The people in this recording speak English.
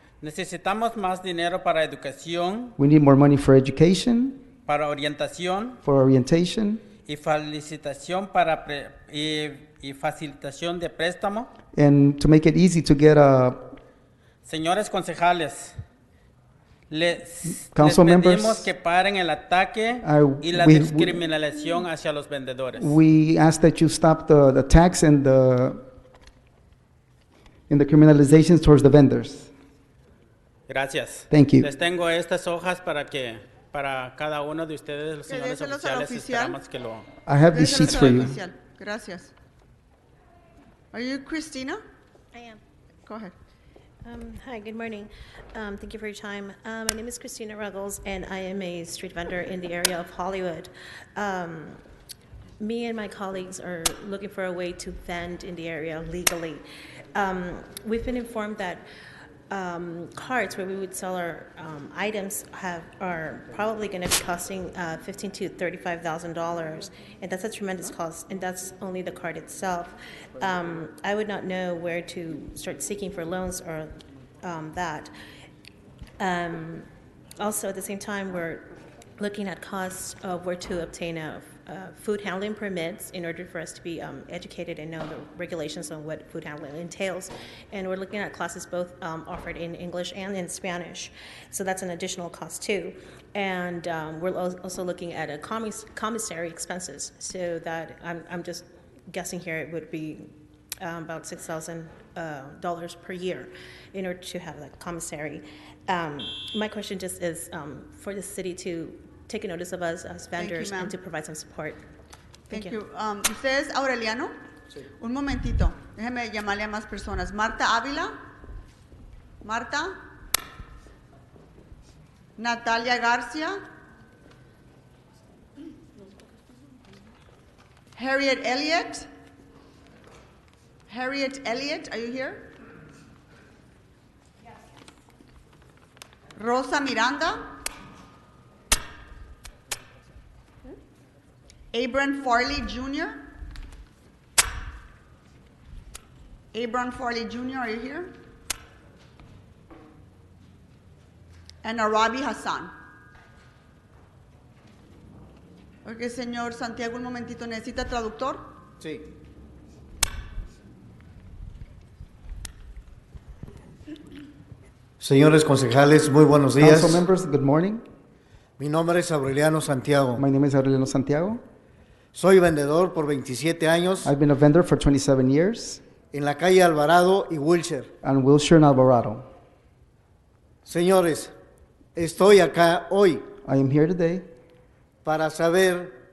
Necesitamos más dinero para educación, We need more money for education, para orientación for orientation, y felicitación para pre- y, y facilitación de préstamo. and to make it easy to get uh, a Señores concejales, les, les Council members, pedimos que paren el ataque I- y la we- we- discriminación hacia los vendedores. We ask that you stop the, the tax and the, and the criminalizations towards the vendors. Gracias. Thank you. Les tengo estas hojas para que para cada uno de ustedes, los Que señores déselos al oficiales, oficial. esperamos que lo I have these Déselos sheets al for you. oficial. Gracias. Are you Christina? I am. Go ahead. Um, Hi, good morning. Um, Thank you for your time. Uh, My name is Christina Ruggles, and I am a street vendor in the area of Hollywood. Um, Me and my colleagues are looking for a way to vend in the area legally. Um, We've been informed that um, carts where we would sell our um, items have, are probably going to be costing uh, fifteen to thirty-five thousand dollars, and that's a tremendous cost, and that's only the cart itself. Um, I would not know where to start seeking for loans or um, that. Um, also, at the same time, we're looking at costs of where to obtain a, uh food handling permits in order for us to be um, educated and know the regulations on what food handling entails. And we're looking at classes both um, offered in English and in Spanish, so that's an additional cost too. And um, we're al- also looking at a commis- commissary expenses, so that I'm, I'm just guessing here it would be um, about six thousand uh, dollars per year in order to have that commissary. Um, my question just is um, for the city to take a notice of us as Thank you, vendors ma'am. and to provide some support. Thank you. Um, ¿Usted es Aureliano? Un momentito. Déjeme llamarle a más personas. Marta Ávila. Marta. Natalia Garcia. Harriet Elliott. Harriet Elliott, are you here? Rosa Miranda. Abram Farley Jr. Abram Farley Jr., are you here? And Arabi Hassan. Ok, señor Santiago, un momentito, ¿necesita traductor? Sí. Señores concejales, muy buenos días. Council members, good morning. Mi nombre es Aureliano Santiago. My name is Aureliano Santiago. Soy vendedor por 27 años I've been a vendor for 27 years en la calle Alvarado y Wilshire. on Wilshire and Alvarado. Señores, estoy acá hoy I am here today para saber